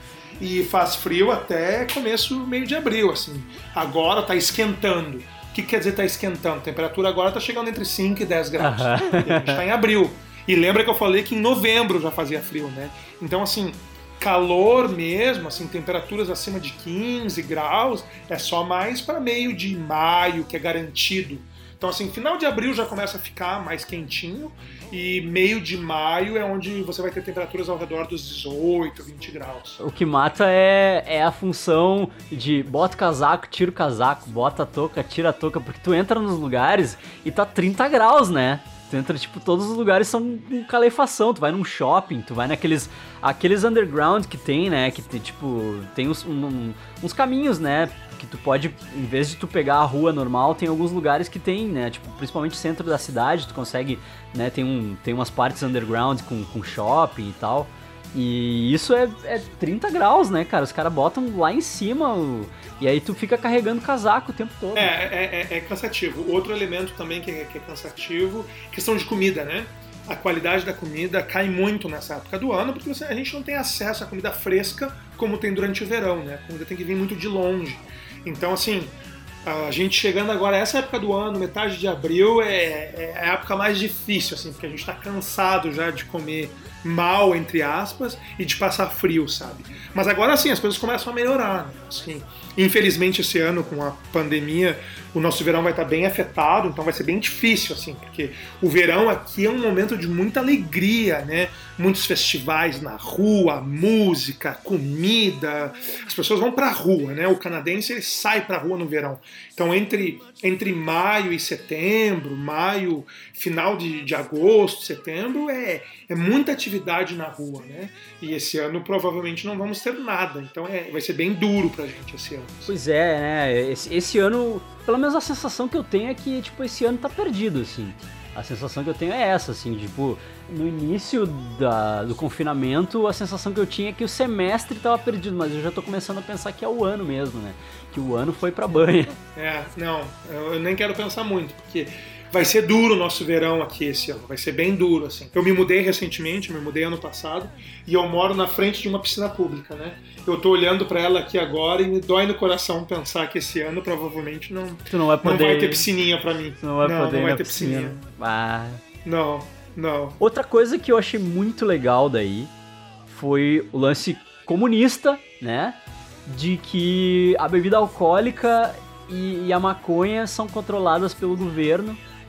E faz frio até começo, meio de abril, assim. Agora está esquentando. O que quer dizer está esquentando? A temperatura agora está chegando entre 5 e 10 graus. Uhum. a gente está em abril. E lembra que eu falei que em novembro já fazia frio, né? Então, assim, calor mesmo, assim, temperaturas acima de 15 graus, é só mais para meio de maio, que é garantido. Então, assim, final de abril já começa a ficar mais quentinho e meio de maio é onde você vai ter temperaturas ao redor dos 18, 20 graus. O que mata é, é a função de bota o casaco, tira o casaco, bota a touca, tira a touca, porque tu entra nos lugares e tá 30 graus, né? Tu entra, tipo, todos os lugares são com calefação. Tu vai num shopping, tu vai naqueles aqueles underground que tem, né? Que, tipo, tem uns, um, uns caminhos, né? Que tu pode, em vez de tu pegar a rua normal, tem alguns lugares que tem, né? Tipo, principalmente centro da cidade, tu consegue, né? Tem, um, tem umas partes underground com, com shopping e tal. E isso é, é 30 graus, né, cara? Os caras botam lá em cima o... e aí tu fica carregando casaco o tempo todo. É, é, é, é cansativo. Outro elemento também que é, que é cansativo, questão de comida, né? a qualidade da comida cai muito nessa época do ano, porque a gente não tem acesso à comida fresca como tem durante o verão, né? A comida tem que vir muito de longe. Então, assim, a gente chegando agora, essa época do ano, metade de abril, é, é a época mais difícil, assim, porque a gente está cansado já de comer mal, entre aspas, e de passar frio, sabe? Mas agora sim, as coisas começam a melhorar, né? Assim, infelizmente esse ano, com a pandemia, o nosso verão vai estar bem afetado, então vai ser bem difícil, assim, porque o verão aqui é um momento de muita alegria, né? Muitos festivais na rua, música, comida, as pessoas vão pra rua, né? O canadense ele sai pra rua no verão. Então entre, entre maio e setembro, maio, final de, de agosto, setembro, é, é muita atividade na rua, né? E esse ano provavelmente não vamos ter nada, então é, vai ser bem duro pra gente esse ano. Pois é, né? Esse, esse ano pelo menos a sensação que eu tenho é que, tipo, esse ano tá perdido, assim. A sensação que eu tenho é essa, assim, tipo, no início da, do confinamento, a sensação que eu tinha é que o semestre tava perdido, mas eu já tô começando a pensar que é o ano mesmo, né? Que o ano foi pra banha. É, não, eu nem quero pensar muito, porque vai ser duro o nosso verão aqui esse ano, vai ser bem duro, assim. Eu me mudei recentemente, me mudei ano passado, e eu moro na frente de uma piscina pública, né? Eu tô olhando para ela aqui agora e me dói no coração pensar que esse ano provavelmente não, não, vai, poder... não vai ter piscininha para mim. não vai não, poder não vai ter piscininha. piscininha. Ah. Não, não. Outra coisa que eu achei muito legal daí foi o lance comunista, né? De que a bebida alcoólica e a maconha são controladas pelo governo